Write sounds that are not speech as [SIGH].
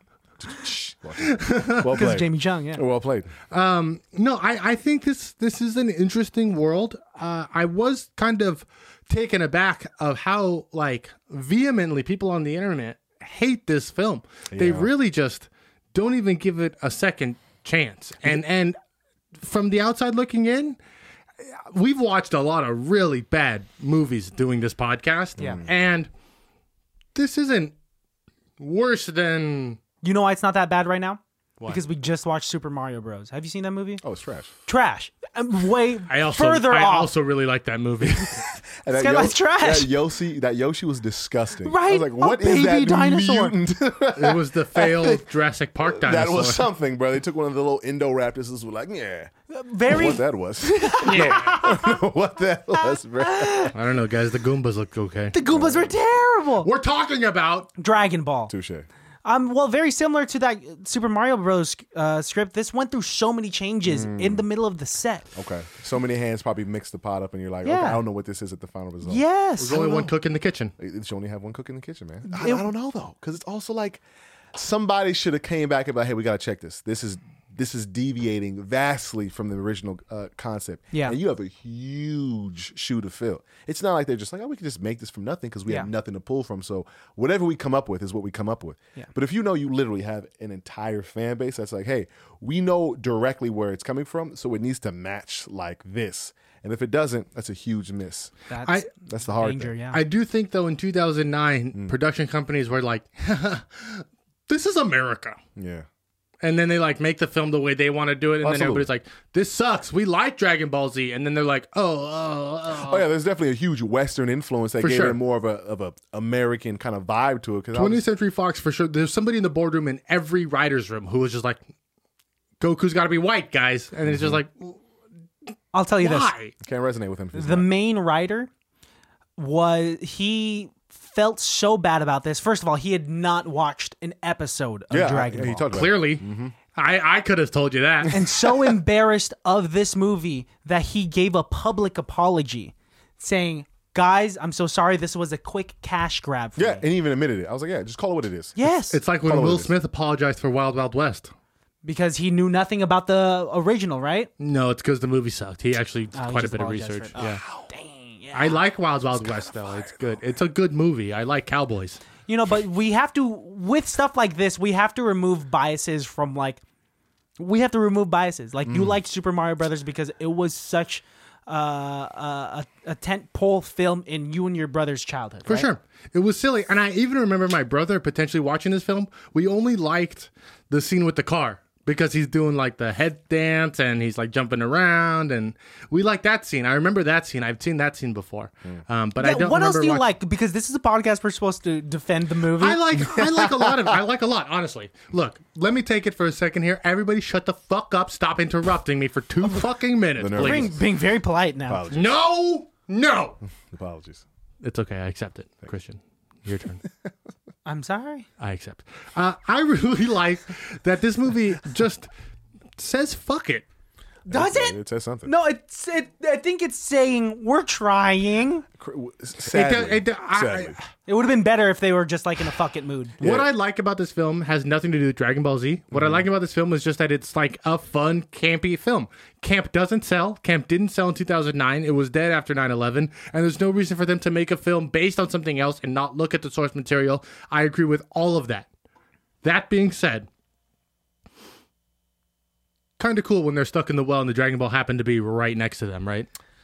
well because played, Jamie Chung, yeah. well played. no, I, I think this this is an interesting world. Uh, I was kind of taken aback of how like vehemently people on the internet hate this film. They really just don't even give it a second chance. And and from the outside looking in, we've watched a lot of really bad movies doing this podcast. Mm. Yeah. and this isn't worse than You know why it's not that bad right now? Because we just watched Super Mario Bros. Have you seen that movie? Oh, it's trash. Trash. I'm way [LAUGHS] I also further I off. also really like that movie. [LAUGHS] And that, guy was trash. that Yoshi, that Yoshi was disgusting. I Right? was like, A what is baby that dinosaur. mutant? [LAUGHS] It was the failed Jurassic Park dinosaur. that was something, bro. They took one of the little Indoraptors and was like, yeah, Very. what [LAUGHS] that was, [LAUGHS] No, what that was, bro. I don't know, guys. The Goombas looked okay. The Goombas were terrible. We're talking about Dragon Ball. Touche. Um, well, very similar to that Super Mario Bros. Uh, script. This went through so many changes Hmm. in the middle of the set. Okay, so many hands probably mixed the pot up, and you're like, okay, Yeah. I don't know what this is at the final result. Yes. only one cook in the kitchen. It should only have one cook in the kitchen, man. I, I don't know though, because it's also like somebody should have came back and be like, "Hey, we gotta check this. This is this is deviating vastly from the original uh, concept." Yeah. and you have a huge shoe to fill. It's not like they're just like, "Oh, we can just make this from nothing" because we have Yeah. nothing to pull from. So whatever we come up with is what we come up with. Yeah. But if you know you literally have an entire fan base that's like, "Hey, we know directly where it's coming from, so it needs to match like this." And if it doesn't, that's a huge miss. That's I That's the hard danger. thing. Yeah. I do think though in 2009, production companies were like, [LAUGHS] "This is America," Yeah. and then they like make the film the way they want to do it, and Absolutely. then everybody's like, "This sucks. We like Dragon Ball Z," and then they're like, "Oh, oh, oh." Oh yeah, there's definitely a huge Western influence that For gave sure. it more of a of a American kind of vibe to it. Because 20th Century Fox for sure. There's somebody in the boardroom in every writer's room who was just like, "Goku's got to be white, guys," and it's just like, I'll tell you this. "Why?" can't resonate with him. if he's the not. main writer was he felt so bad about this. First of all, he had not watched an episode of yeah, Dragon I- Ball. He talked about it. Clearly, I I could have told you that. [LAUGHS] and so embarrassed of this movie that he gave a public apology saying, Guys, I'm so sorry. This was a quick cash grab for Yeah, me. and he even admitted it. I was like, yeah, just call it what it is. Yes. It's like when Follow Will this. Smith apologized for Wild Wild West. because he knew nothing about the original, right? No, it's because the movie sucked. He actually did he quite a just bit of apologized research. for it. Yeah. Dang. Yeah. I like Wild Wild West though. It's good. It's a good movie. I like cowboys. You know, but we have to with stuff like this, we have to remove biases from like we have to remove biases. Like Mm. you liked Super Mario Brothers because it was such uh, a a a tentpole film in you and your brother's childhood. For sure. It was silly. And I even remember my brother potentially watching this film. We only liked the scene with the car because he's doing like the head dance and he's like jumping around and we like that scene. I remember that scene. I've seen that scene before. Um, but I Yeah, don't what else remember do you watch- like? Because this is a podcast we're supposed to defend the movie. [LAUGHS] I like I like a lot of I like a lot, honestly. Look, let me take it for a second here. Everybody shut the fuck up. Stop interrupting me for [LAUGHS] two fucking minutes, nerve. being, please. being very polite now. No, no. Apologies. It's okay, I accept it. Christian. Your turn. I'm sorry. I accept. Uh, I really [LAUGHS] like that this movie just says fuck it. Does It, it? says something. No, it's it. I think it's saying we're trying. Cr- w- s- It Sadly, does, it do- I- sadly. I- It would have been better if they were just like in a fuck it mood. what I like about this film has nothing to do with Dragon Ball Z. What I like about this film is just that it's like a fun, campy film. Camp doesn't sell. Camp didn't sell in 2009. It was dead after 9 11. And there's no reason for them to make a film based on something else and not look at the source material. I agree with all of that. That being said, kind of cool when they're stuck in the well and the Dragon Ball happened to be right next to them, right?